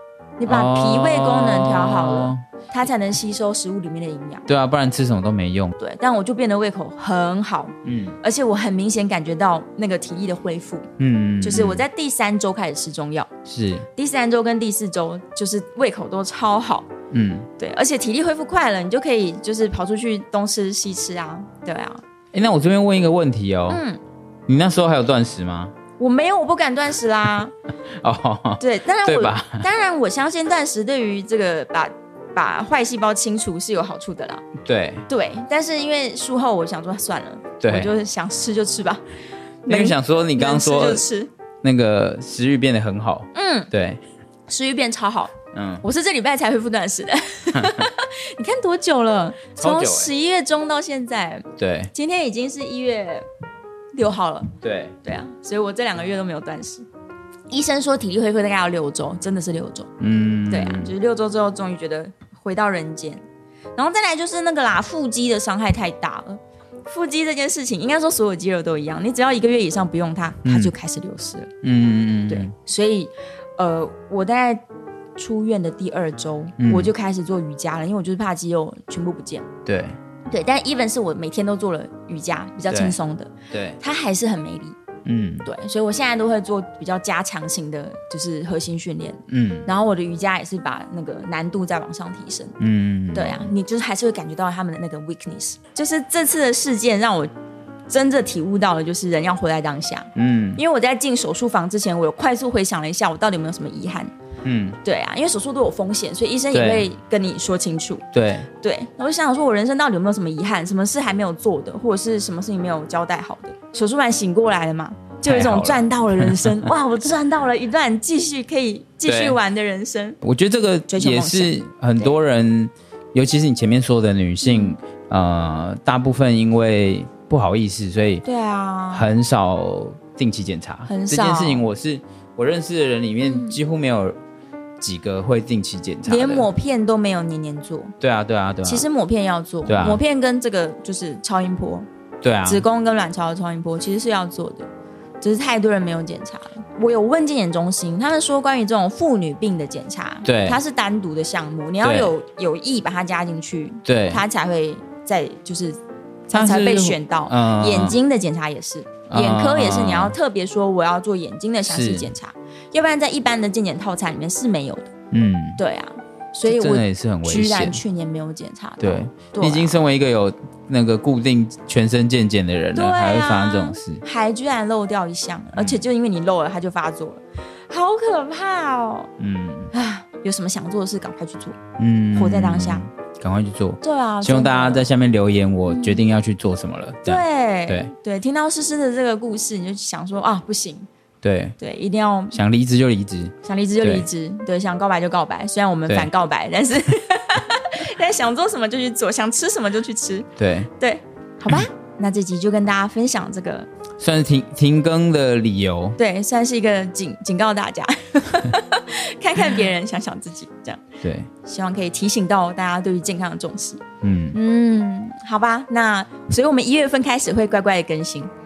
你把脾胃功能调好了，哦它才能吸收食物里面的营养。对啊，不然吃什么都没用。对，但我就变得胃口很好，嗯而且我很明显感觉到那个体力的恢复，嗯，就是我嗯在第三周开始吃中药，是第三周跟第四周就是胃口都超好，嗯，对，而且体力恢复快了，你就可以就是跑出去东吃西吃啊，对啊，哎，那我这边问一个问题哦，嗯，你那时候还有断食吗？我没有，我不敢断食啦，哦，对，当然对我吧？当然我相信断食对于这个把把坏细胞清除是有好处的啦，对对，但是因为术后我想说算了，对我就是想吃就吃吧，因为想说你刚能刚吃说就吃，那个食欲变得很好，嗯，对，食欲变超好。嗯，我是这礼拜才恢复断食 的，你看多久了？从超久欸十一月中到现在，对今天已经是一月六号了。对，对啊，所以我这两个月都没有断食。医生说体力恢复大概要六周，真的是六周。嗯，对啊，就是六周之后终于觉得回到人间。然后再来就是那个啦，腹肌的伤害太大了。腹肌这件事情，应该说所有肌肉都一样，你只要一个月以上不用它，它嗯就开始流失了。嗯，嗯嗯，对，所以呃，我大概出院的第二周，嗯我就开始做瑜伽了，因为我就是怕肌肉全部不见。对对，但 even 是我每天都做了瑜伽，比较对轻松的，对，它还是很没力。嗯对，所以我现在都会做比较加强型的，就是核心训练。嗯然后我的瑜伽也是把那个难度再往上提升。嗯，对啊，你就是还是会感觉到他们的那个 weakness。就是这次的事件让我真正体悟到了，就是人要活在当下。嗯因为我在进手术房之前，我有快速回想了一下，我到底有没有什么遗憾。嗯，对啊，因为手术都有风险，所以医生也对会跟你说清楚。对对，那我就想想说，我人生到底有没有什么遗憾，什么事还没有做的，或者是什么事情没有交代好的？手术完醒过来了嘛，就有一太好种了赚到了人 生，哇，我赚到了一段继续可以继续对玩的人生。我觉得这个追求也梦想是很多人，尤其是你前面说的女性，嗯呃，大部分因为不好意思，所以对啊，很少定期检查。很这少嗯件事情，我是我认识的人里面几乎没有几个会定期检查的。连抹片都没有年年做，对啊，对啊，对啊，其实抹片要做，对啊抹片跟这个就是超音波，对啊，子宫跟卵巢的超音波其实是要做的，只是太多人没有检查了。我有问健检中心，他们说关于这种妇女病的检查，对它是单独的项目，你要对有有意把它加进去，对它才会在就是才它才是被选到。嗯眼睛的检查也是，嗯眼科也是，你要特别说我要做眼睛的详细是检查，要不然在一般的健检套餐里面是没有的。嗯，对啊，所以这真我的也是很危居然险。去年没有检查到。对，对啊你已经身为一个有那个固定全身健检的人对了，啊还会发生这种事，还居然漏掉一项，而且就因为你漏了，它就发作了，好可怕哦！嗯啊，有什么想做的事赶快去做。嗯，活在当下，赶快去做。对啊，希望大家真的在下面留言，我决定要去做什么了。这样对对听到诗诗的这个故事，你就想说啊，不行，对，对，一定要想离职就离职，想离职就对离职，对，想告白就告白。虽然我们对反告白，但是 但想做什么就去做，想吃什么就去吃，对，对，好吧。嗯那这集就跟大家分享这个，算是停停更的理由。对，算是一个警警告大家， 看看别人，想想自己，这样对，希望可以提醒到大家对于健康的重视。嗯，嗯，好吧，那所以我们一月份开始会乖乖的更新，